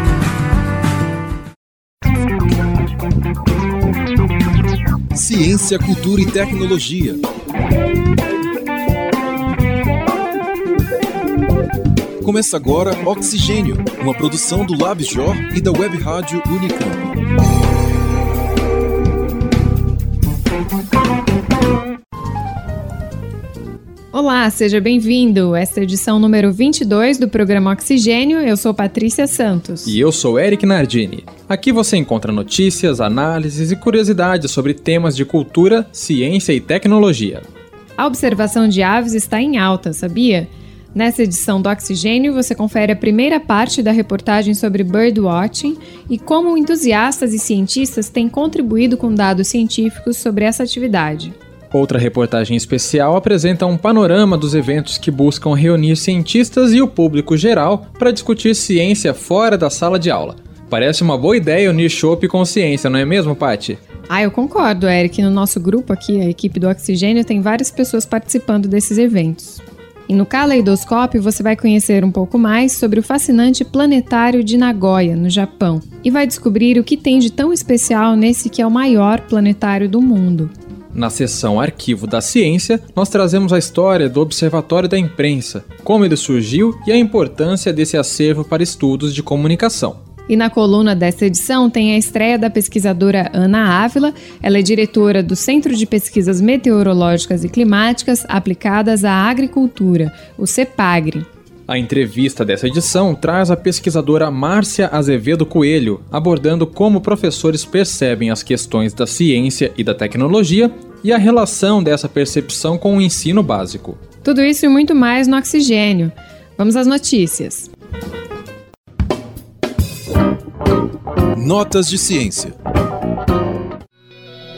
Ciência, cultura e tecnologia. Começa agora Oxigênio, uma produção do LabJOR e da Web Rádio Unicamp. Olá, seja bem-vindo. Esta é a edição número 22 do programa Oxigênio. Eu sou Patrícia Santos. E eu sou Eric Nardini. Aqui você encontra notícias, análises e curiosidades sobre temas de cultura, ciência e tecnologia. A observação de aves está em alta, sabia? Nessa edição do Oxigênio, você confere a primeira parte da reportagem sobre birdwatching e como entusiastas e cientistas têm contribuído com dados científicos sobre essa atividade. Outra reportagem especial apresenta um panorama dos eventos que buscam reunir cientistas e o público geral para discutir ciência fora da sala de aula. Parece uma boa ideia unir chopp com ciência, não é mesmo, Paty? Ah, eu concordo, Eric. No nosso grupo aqui, a equipe do Oxigênio, tem várias pessoas participando desses eventos. E no Caleidoscópio você vai conhecer um pouco mais sobre o fascinante planetário de Nagoya, no Japão, e vai descobrir o que tem de tão especial nesse que é o maior planetário do mundo. Na seção Arquivo da Ciência, nós trazemos a história do Observatório da Imprensa, como ele surgiu e a importância desse acervo para estudos de comunicação. E na coluna desta edição tem a estreia da pesquisadora Ana Ávila. Ela é diretora do Centro de Pesquisas Meteorológicas e Climáticas aplicadas à agricultura, o CEPAGRE. A entrevista dessa edição traz a pesquisadora Márcia Azevedo Coelho, abordando como professores percebem as questões da ciência e da tecnologia e a relação dessa percepção com o ensino básico. Tudo isso e muito mais no Oxigênio. Vamos às notícias. Notas de ciência.